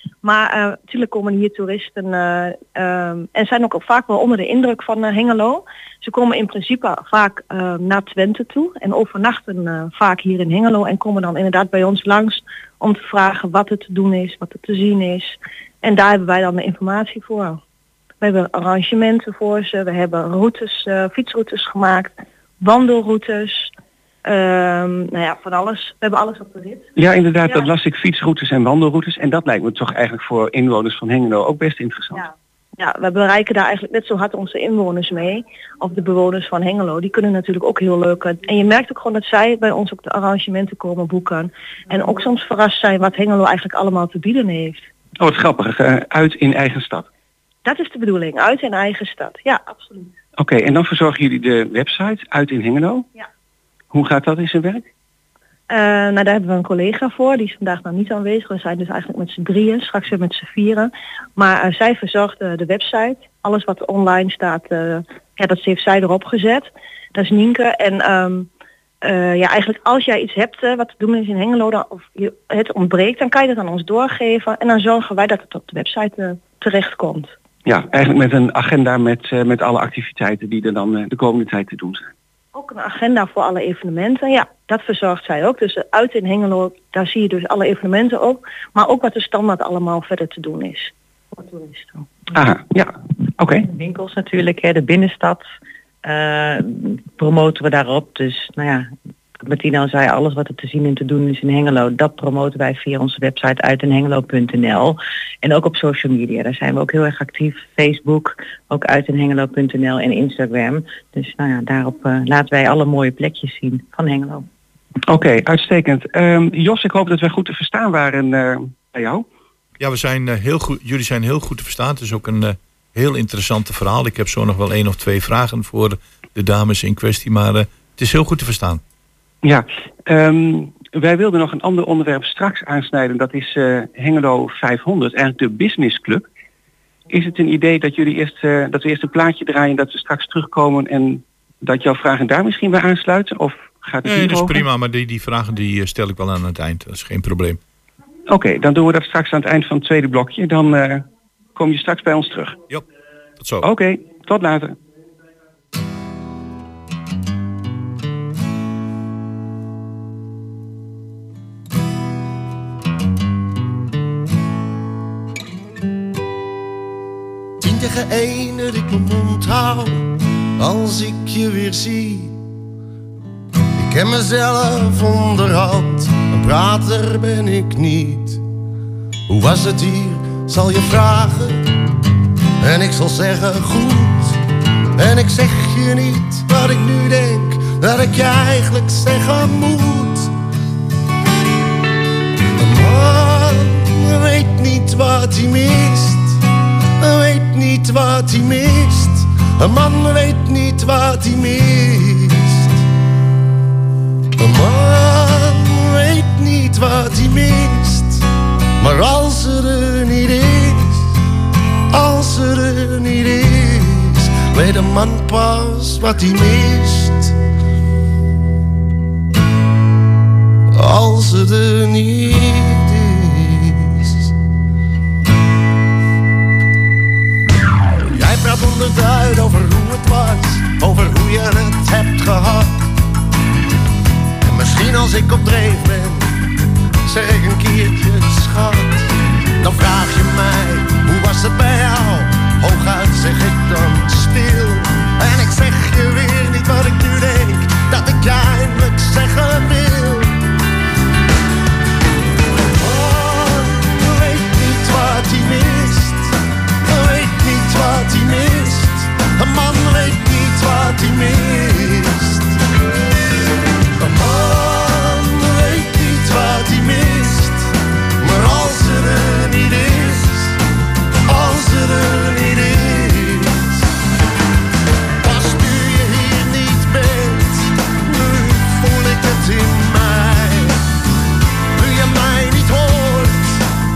Maar eh, natuurlijk komen hier toeristen eh, ehm, en zijn ook vaak wel onder de indruk van eh, Hengelo. Ze komen in principe vaak eh, naar Twente toe en overnachten eh, vaak hier in Hengelo en komen dan inderdaad bij ons langs om te vragen wat er te doen is, wat er te zien is. En daar hebben wij dan de informatie voor. We hebben arrangementen voor ze, we hebben routes, eh, fietsroutes gemaakt, wandelroutes, ehm, nou ja, van alles. We hebben alles op de rit. Ja, inderdaad, Ja. dat las ik fietsroutes en wandelroutes en dat lijkt me toch eigenlijk voor inwoners van Hengelo ook best interessant. Ja. Ja, we bereiken daar eigenlijk net zo hard onze inwoners mee. Of de bewoners van Hengelo. Die kunnen natuurlijk ook heel leuk. En je merkt ook gewoon dat zij bij ons ook de arrangementen komen boeken. En ook soms verrast zijn wat Hengelo eigenlijk allemaal te bieden heeft. Oh, wat grappig, eh, uit in eigen stad. Dat is de bedoeling. Uit in eigen stad. Ja, absoluut. Oké, en dan verzorgen jullie de website uit in Hengelo? Ja. Hoe gaat dat in zijn werk? Eh, nou, daar hebben we een collega voor. Die is vandaag nog niet aanwezig. We zijn dus eigenlijk met z'n drieën. Straks weer met z'n vieren. Maar eh, zij verzorgt eh, de website. Alles wat online staat, ja, dat heeft zij erop gezet. Dat is Nienke. En ehm, eh, ja, eigenlijk als jij iets hebt wat te doen is in Hengelo, dan, of je, het ontbreekt, dan kan je dat aan ons doorgeven. En dan zorgen wij dat het op de website eh, terechtkomt. Ja, eigenlijk met een agenda met, met alle activiteiten die er dan de komende tijd te doen zijn. Ook een agenda voor alle evenementen. Ja, dat verzorgt zij ook. Dus eh, uit in Hengelo, daar zie je dus alle evenementen ook. Maar ook wat er standaard allemaal verder te doen is. Voor toeristen. Aha, ja, oké. Winkels natuurlijk, hè, de binnenstad eh, promoten we daarop. Dus nou ja, al zei, alles wat er te zien en te doen is in Hengelo, dat promoten wij via onze website uitenhengelo.nl. En ook op social media, daar zijn we ook heel erg actief. Facebook, ook uitenhengelo.nl en Instagram. Dus nou ja, daarop eh, laten wij alle mooie plekjes zien van Hengelo. Oké, uitstekend. Ehm, Jos, ik hoop dat wij goed te verstaan waren eh, bij jou. Ja, we zijn, eh, heel goed, jullie zijn heel goed te verstaan. Het is ook een heel interessante verhaal. Ik heb zo nog wel één of twee vragen voor de dames in kwestie. Maar het is heel goed te verstaan. Ja, ehm, wij wilden nog een ander onderwerp straks aansnijden. Dat is eh, Hengelo 500, eigenlijk de business club. Is het een idee dat jullie eerst, eh, dat we eerst een plaatje draaien, dat we straks terugkomen en dat jouw vragen daar misschien bij aansluiten? Of gaat het Nee, dat is over? prima. Maar die, die vragen die eh, stel ik wel aan het eind. Dat is geen probleem. Oké, dan doen we dat straks aan het eind van het tweede blokje. Dan kom je straks bij ons terug. Ja, tot zo. Oké, tot later. Tegen één dat ik mijn mond als ik je weer zie. Ik ken mezelf onderhand, een prater ben ik niet. Hoe was het hier, zal je vragen. En ik zal zeggen goed. En ik zeg je niet wat ik nu denk, dat ik je eigenlijk zeggen moet. Een man weet niet wat hij mist. Weet niet wat hij mist. Een man weet niet wat hij mist. Een man weet niet wat hij mist. Maar als ze er niet is, als ze er niet is, weet een man pas wat hij mist. Als ze er niet is. Onderduid over hoe het was, over hoe je het hebt gehad. En misschien als ik op dreef ben, zeg ik een keertje schat. Dan vraag je mij, hoe was het bij jou? Hooguit zeg ik dan stil. En ik zeg je weer niet wat ik nu denk, dat ik je eindelijk zeggen wil. Oh, wat hij mist. Een man weet niet wat hij mist. Een man weet niet wat hij mist. Maar als er er niet is, als er er